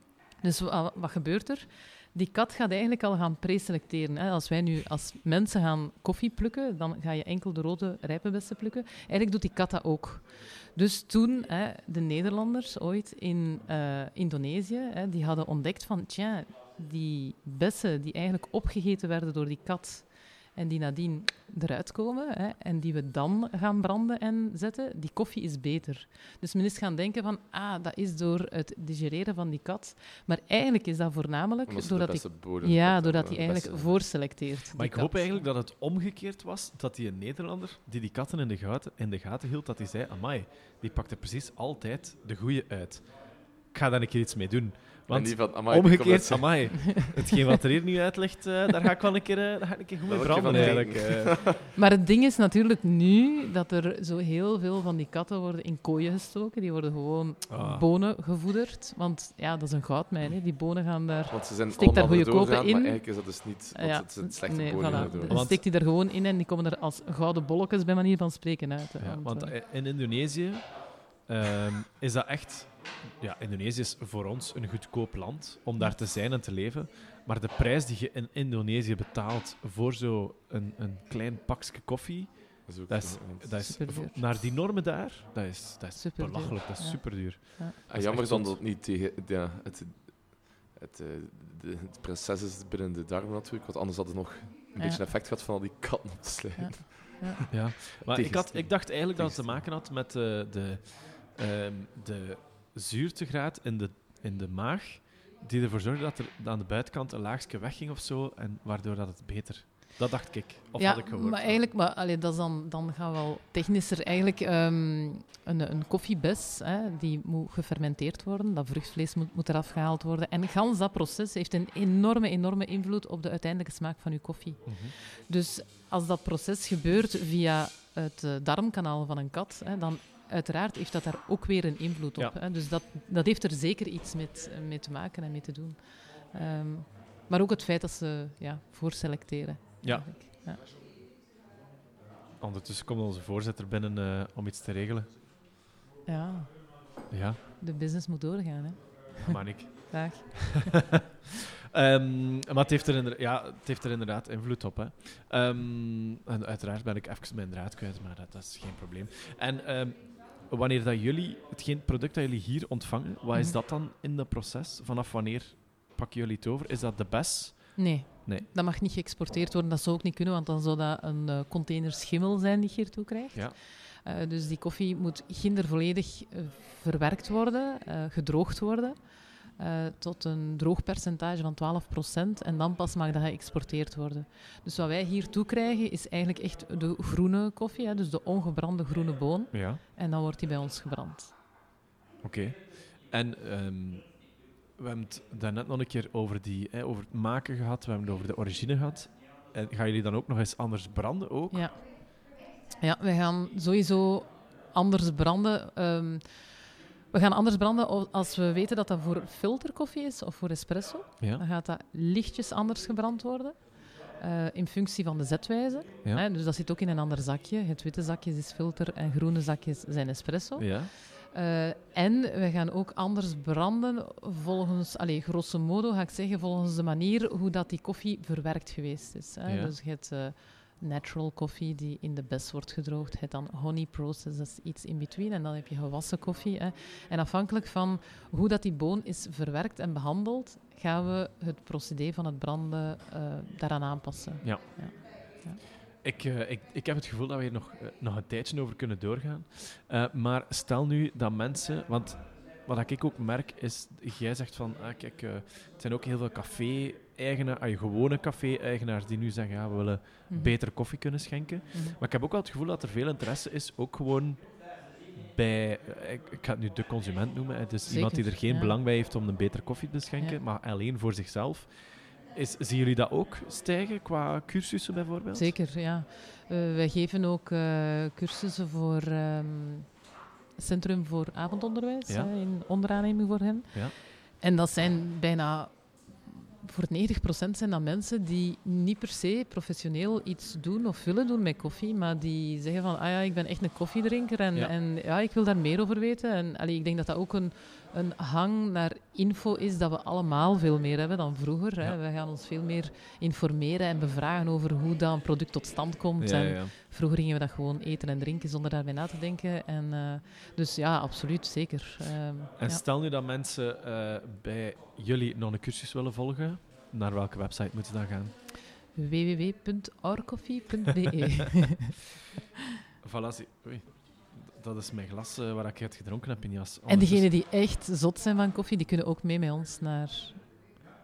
Dus wa- wat gebeurt er? Die kat gaat eigenlijk al gaan preselecteren. Als wij nu als mensen gaan koffie plukken, dan ga je enkel de rode rijpe bessen plukken. Eigenlijk doet die kat dat ook. Dus toen, hè, de Nederlanders ooit in eh, Indonesië, hè, die hadden ontdekt van, tja, die bessen die eigenlijk opgegeten werden door die kat en die nadien eruit komen hè, en die we dan gaan branden en zetten, die koffie is beter. Dus men is gaan denken van, ah, dat is door het digereren van die kat. Maar eigenlijk is dat voornamelijk Omdat doordat die, bodem ja, doordat hij eigenlijk beste- voorselecteert. Maar ik hoop eigenlijk dat het omgekeerd was, dat die een Nederlander die die katten in de gaten, in de gaten hield, dat hij zei, amai, die pakte precies altijd de goeie uit. Ik ga daar een keer iets mee doen. Want die van, amai, die omgekeerd, amai, hetgeen wat er hier nu uitlegt, eh, daar ga ik wel een keer, eh, daar ga ik een keer goed mee branden eigenlijk. eh. Maar het ding is natuurlijk nu dat er zo heel veel van die katten worden in kooien gestoken. Die worden gewoon Ah. bonen gevoederd. Want ja, dat is een goudmijn. Hè. Die bonen gaan daar... Want ze zijn Steek daar allemaal goede kopen in. maar eigenlijk is dat dus niet, want ja, het zijn slechte nee, bodem. voilà. Want- steekt hij er gewoon in en die komen er als gouden bolletjes, bij manier van spreken, uit. Ja, want in Indonesië ehm, is dat echt... Ja, Indonesië is voor ons een goedkoop land om daar te zijn en te leven. Maar de prijs die je in Indonesië betaalt voor zo'n een, een klein pakje koffie, Dat is ook dat is, dat naar die normen daar, dat is, dat is Superduur, belachelijk, dat is ja. super duur. Ah, is jammer dan dat het niet tegen ja, het, het, eh, de, het proces is binnen de darm natuurlijk, want anders had het nog een Ja. beetje een effect gehad van al die katten op te. Ja. Ja, maar ik, had, ik dacht eigenlijk dat het te maken had met de, de, ehm, de zuurtegraad in de, in de maag, die ervoor zorgde dat er aan de buitenkant een laagje wegging of zo, en waardoor dat het beter... Dat dacht ik, of ja, had ik gehoord. maar eigenlijk, maar, allee, dat is dan, dan gaan we wel technischer. Eigenlijk, ehm, een, een koffiebes, hè, die moet gefermenteerd worden. Dat vruchtvlees moet, moet eraf gehaald worden. En gans dat proces heeft een enorme, enorme invloed op de uiteindelijke smaak van uw koffie. Mhm. Dus als dat proces gebeurt via het eh, darmkanaal van een kat, hè, dan uiteraard heeft dat daar ook weer een invloed op. Ja. Hè. Dus dat, dat heeft er zeker iets met, mee te maken en mee te doen. Ehm, maar ook het feit dat ze ja, voorselecteren. Ja. Ja. Ondertussen komt onze voorzitter binnen eh, om iets te regelen. ja, Ja, de business moet doorgaan. Hè. maar ik. Dag. Ehm, maar het heeft, er ja, het heeft er inderdaad invloed op. Hè. Ehm, en uiteraard ben ik even mijn draad kwijt, maar dat, dat is geen probleem. En wanneer dat jullie, hetgeen product dat jullie hier ontvangen, wat is Mhm. dat dan in het proces? Vanaf wanneer pakken jullie het over? Is dat de bes? Nee. Nee. dat mag niet geëxporteerd worden. Dat zou ook niet kunnen, want dan zou dat een eh, container schimmel zijn die je hier toe krijgt. Ja. Eh, dus die koffie moet ginder volledig eh, verwerkt worden, gedroogd worden, eh, tot een droogpercentage van 12%. En dan pas mag dat geëxporteerd worden. Dus wat wij hier toe krijgen, is eigenlijk echt de groene koffie, hè, dus de ongebrande groene boon. Ja. En dan wordt die bij ons gebrand. Oké. En ehm, we hebben het daarnet nog een keer over, die, hè, over het maken gehad, we hebben het over de origine gehad. En gaan jullie dan ook nog eens anders branden ook? Ja. ja, we gaan sowieso anders branden. Ehm, we gaan anders branden als we weten dat dat voor filterkoffie is of voor espresso. Ja. Dan gaat dat lichtjes anders gebrand worden. eh, in functie van de zetwijze. Ja. Hè, dus dat zit ook in een ander zakje. Het witte zakje is filter en groene zakjes zijn espresso. Ja. Eh, en we gaan ook anders branden volgens, allez, grosso modo ga ik zeggen, volgens de manier hoe dat die koffie verwerkt geweest is. Hè. Ja. Dus je hebt eh, natural koffie die in de bes wordt gedroogd. Je hebt dan honey process, dat is iets in between. En dan heb je gewassen koffie. Hè. En afhankelijk van hoe dat die boon is verwerkt en behandeld, gaan we het procedé van het branden eh, daaraan aanpassen. Ik, eh, ik, ik heb het gevoel dat we hier nog, eh, nog een tijdje over kunnen doorgaan. Maar stel nu dat mensen... Want wat ik ook merk is... Jij zegt van... Ah, kijk, het zijn ook heel veel café-eigenaars... ah, gewone café-eigenaars die nu zeggen... Ja, we willen Mhm. beter koffie kunnen schenken. Mhm. Maar ik heb ook wel het gevoel dat er veel interesse is, ook gewoon bij, eh, ik, ga het nu de consument noemen, het is iemand die er geen ja. belang bij heeft om een betere koffie te schenken, Ja. maar alleen voor zichzelf. Is, zien jullie dat ook stijgen qua cursussen bijvoorbeeld? Zeker, ja. Eh, wij geven ook eh, cursussen voor ehm Centrum voor Avondonderwijs, Ja. in onderaanneming voor hen. Ja. En dat zijn bijna, voor 90% zijn dat mensen die niet per se professioneel iets doen of willen doen met koffie, maar die zeggen van, ah ja, ik ben echt een koffiedrinker en Ja. en, ja ik wil daar meer over weten. En allee, ik denk dat dat ook een, een hang naar info is dat we allemaal veel meer hebben dan vroeger. Hè. Ja. We gaan ons veel meer informeren en bevragen over hoe dat een product tot stand komt. Ja, en. Vroeger gingen we dat gewoon eten en drinken zonder daarbij na te denken. En, eh, dus ja, absoluut, zeker. Ehm, En stel nu dat mensen eh, bij jullie nog een cursus willen volgen, naar welke website moeten ze dan gaan? www.ourcoffee.be Voilà, zie- oei. Dat is mijn glas eh, waar ik het gedronken heb in jas. En degenen die echt zot zijn van koffie, die kunnen ook mee met ons naar